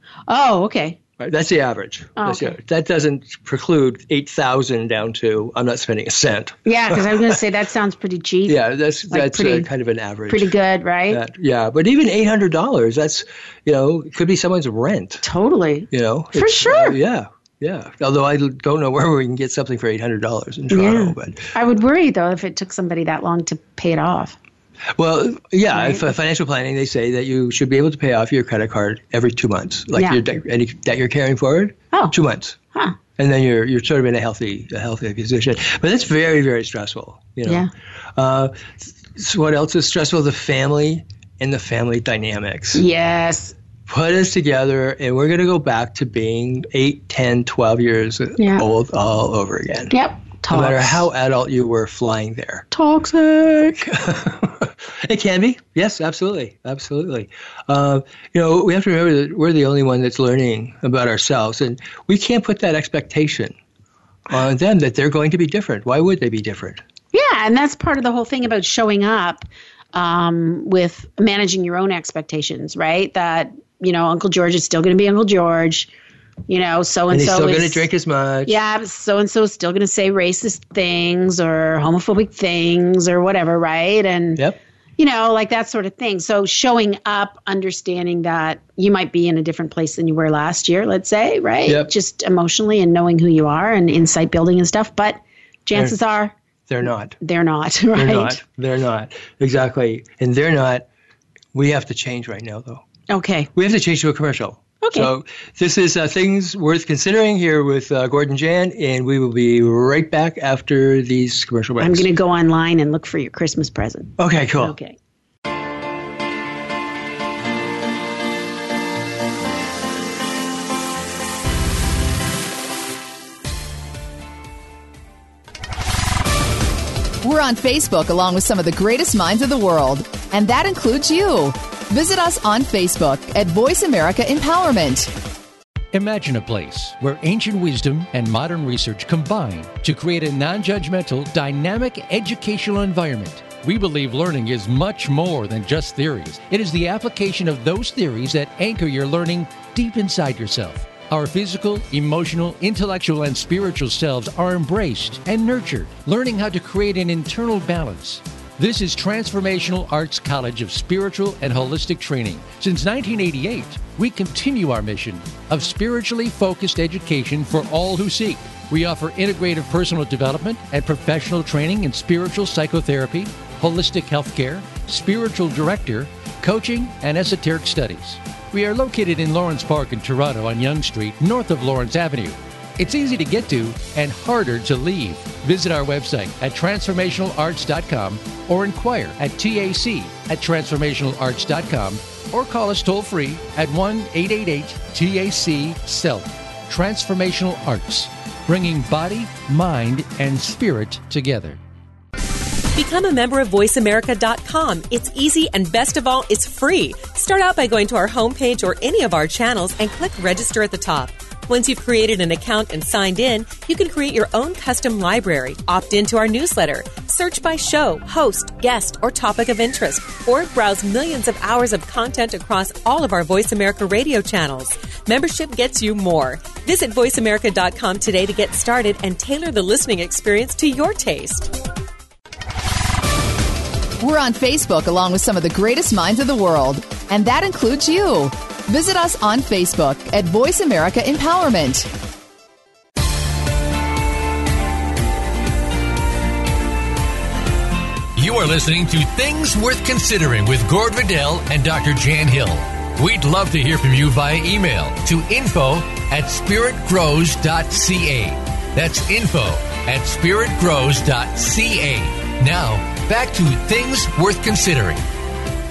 Oh, okay. right. That's the average. That's the Oh, okay. average. That doesn't preclude eight thousand down to I'm not spending a cent. Yeah, because I was going to say that sounds pretty cheap. Yeah, that's that's uh pretty- kind of an average. Pretty good, right? That- yeah, but even eight hundred dollars. That's you know it could be someone's rent. Totally. you know for sure. yeah yeah although i don't know where we can get something for $800 in toronto Yeah. but I would worry, though, if it took somebody that long to pay it off. well yeah fi- financial planning they say that you should be able to pay off your credit card every two months like Yeah. your debt, any debt you're carrying forward Oh. two months Huh. and then you're you're sort of in a healthy a healthy position but that's very very stressful you know Yeah. uh, so what else is stressful the family and the family dynamics Yes. put us together and we're going to go back to being 8 10 12 years Yeah. old all over again Yep. Tox. no matter how adult you were flying there. toxic. It can be, yes, absolutely, absolutely. Uh, you know, we have to remember that we're the only one that's learning about ourselves, and we can't put that expectation on them that they're going to be different. Why would they be different? Yeah, and that's part of the whole thing about showing up um, with managing your own expectations, right? That you know, Uncle George is still going to be Uncle George. You know, so and And he's so still going to is- drink as much. Yeah, so and so is still going to say racist things or homophobic things or whatever, right? And Yep. you know, like that sort of thing. So showing up, understanding that you might be in a different place than you were last year, let's say, right? Yep. Just emotionally and knowing who you are and insight building and stuff. But chances are They're not. they're not, right? They're not. They're not. Exactly. And they're not. We have to change right now, though. Okay. We have to change to a commercial. Okay. So this is uh, things worth considering here with uh, Gordon Jan, and we will be right back after these commercial breaks. I'm going to go online and look for your Christmas present. Okay, cool. Okay. We're on Facebook along with some of the greatest minds of the world, and that includes you. Visit us on Facebook at Voice America Empowerment. Imagine a place where ancient wisdom and modern research combine to create a non judgmental, dynamic educational environment. We believe learning is much more than just theories, it is the application of those theories that anchor your learning deep inside yourself. Our physical, emotional, intellectual, and spiritual selves are embraced and nurtured, learning how to create an internal balance. This is Transformational Arts College of Spiritual and Holistic Training. Since 1988, we continue our mission of spiritually focused education for all who seek. We offer integrative personal development and professional training in spiritual psychotherapy, holistic healthcare, spiritual director, coaching, and esoteric studies. We are located in Lawrence Park in Toronto on Young Street, north of Lawrence Avenue. It's easy to get to and harder to leave. Visit our website at transformationalarts.com or inquire at TAC at transformationalarts.com or call us toll free at 1 888 TAC SELF. Transformational Arts, bringing body, mind, and spirit together. Become a member of VoiceAmerica.com. It's easy and best of all, it's free. Start out by going to our homepage or any of our channels and click register at the top. Once you've created an account and signed in, you can create your own custom library, opt into our newsletter, search by show, host, guest, or topic of interest, or browse millions of hours of content across all of our Voice America radio channels. Membership gets you more. Visit voiceamerica.com today to get started and tailor the listening experience to your taste. We're on Facebook along with some of the greatest minds of the world, and that includes you. Visit us on Facebook at Voice America Empowerment. You are listening to Things Worth Considering with Gord Vidal and Dr. Jan Hill. We'd love to hear from you via email to info at spiritgrows.ca. That's info at spiritgrows.ca. Now, back to Things Worth Considering.